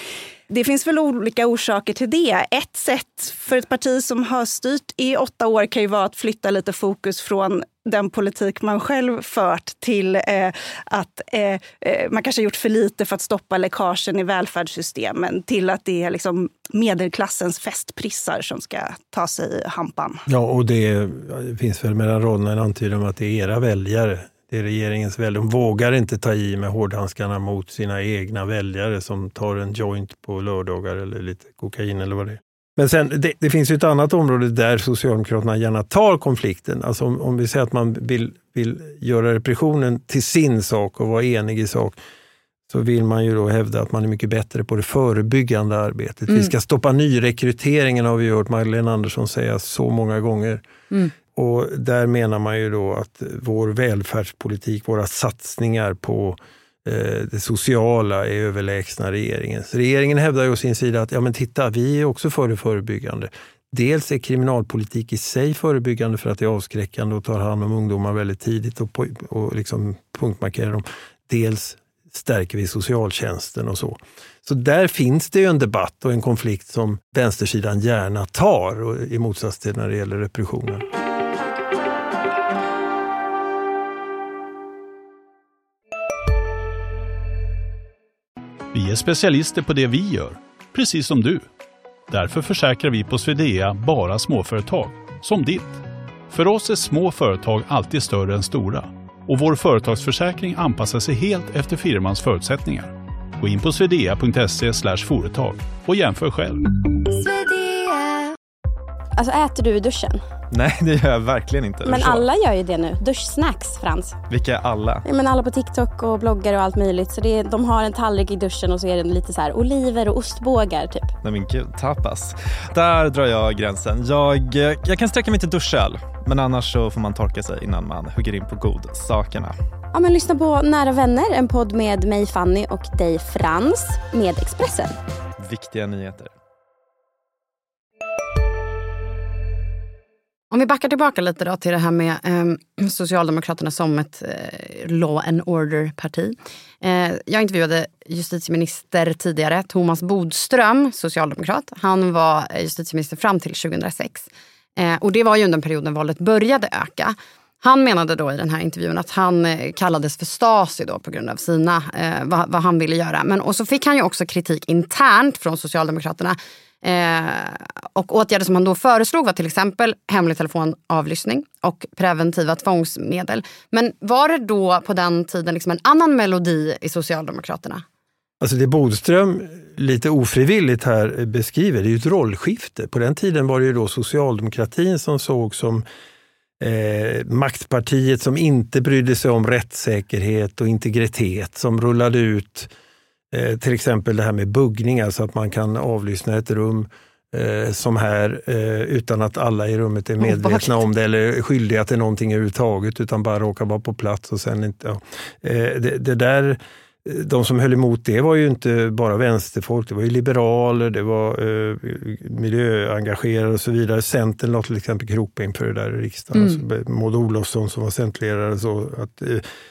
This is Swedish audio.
Det finns väl olika orsaker till det. Ett sätt för ett parti som har styrt i åtta år kan ju vara att flytta lite fokus från den politik man själv fört till eh, att eh, eh man kanske gjort för lite för att stoppa läckagen i välfärdssystemen till att det är liksom medelklassens festprissar som ska ta sig hampan. Ja, och det finns väl mellan raderna en antydan om att det är era väljare det är regeringens väljare. De vågar inte ta i med hårdhandskarna mot sina egna väljare som tar en joint på lördagar eller lite kokain eller vad det är. Men sen, det, det finns ju ett annat område där Socialdemokraterna gärna tar konflikten. Alltså om, om vi säger att man vill, vill göra repressionen till sin sak och vara enig i sak, så vill man ju då hävda att man är mycket bättre på det förebyggande arbetet. Mm. Vi ska stoppa nyrekryteringen har vi hört Magdalena Andersson säga så många gånger. Mm. Och där menar man ju då att vår välfärdspolitik, våra satsningar på eh, det sociala är överlägsna regeringens. Regeringen hävdar ju å sin sida att ja men titta, vi är också för det förebyggande. Dels är kriminalpolitik i sig förebyggande för att det är avskräckande och tar hand om ungdomar väldigt tidigt och, och liksom punktmarkerar dem. Dels stärker vi socialtjänsten och så. Så där finns det ju en debatt och en konflikt som vänstersidan gärna tar i motsats till när det gäller repressionen. Vi är specialister på det vi gör, precis som du. Därför försäkrar vi på Swedea bara småföretag, som ditt. För oss är små företag alltid större än stora och vår företagsförsäkring anpassar sig helt efter firmans förutsättningar. Gå in på swedea.se företag och jämför själv. Alltså äter du i duschen? Nej, det gör jag verkligen inte. Men alla gör ju det nu. Duschsnacks, Frans. Vilka är alla? Ja, men alla på TikTok och bloggar och allt möjligt. Så det är, de har en tallrik i duschen och så är det lite så här oliver och ostbågar typ. Nej men gud, tapas. Där drar jag gränsen. Jag, jag kan sträcka mig till duschöl. Men annars så får man torka sig innan man hugger in på godsakerna. Ja, men lyssna på Nära vänner, en podd med mig Fanny och dig Frans med Expressen. Viktiga nyheter. Om vi backar tillbaka lite då till det här med eh, Socialdemokraterna som ett eh, law and order-parti. Eh, jag intervjuade justitieminister tidigare, Thomas Bodström, socialdemokrat. Han var eh, justitieminister fram till 2006. Eh, och det var ju under en period när våldet började öka. Han menade då i den här intervjun att han eh, kallades för Stasi då på grund av sina, eh, vad, vad, han ville göra. Men, och så fick han ju också kritik internt från Socialdemokraterna. Eh, och åtgärder som han då föreslog var till exempel hemlig telefonavlyssning och preventiva tvångsmedel. Men var det då på den tiden liksom en annan melodi i Socialdemokraterna? Alltså det Bodström lite ofrivilligt här beskriver, det är ju ett rollskifte. På den tiden var det ju då socialdemokratin som såg som eh, maktpartiet som inte brydde sig om rättssäkerhet och integritet, som rullade ut eh, till exempel det här med buggning, alltså att man kan avlyssna ett rum eh, som här eh, utan att alla i rummet är medvetna om det eller skyldiga till någonting överhuvudtaget utan bara råkar vara på plats. och sen inte, ja. Eh, det, det där de som höll emot det var ju inte bara vänsterfolk, det var ju liberaler, det var eh, miljöengagerade och så vidare. Centern la till exempel krokben för det där i riksdagen. Mm. Alltså, Maud Olofsson som var centerledare så att eh,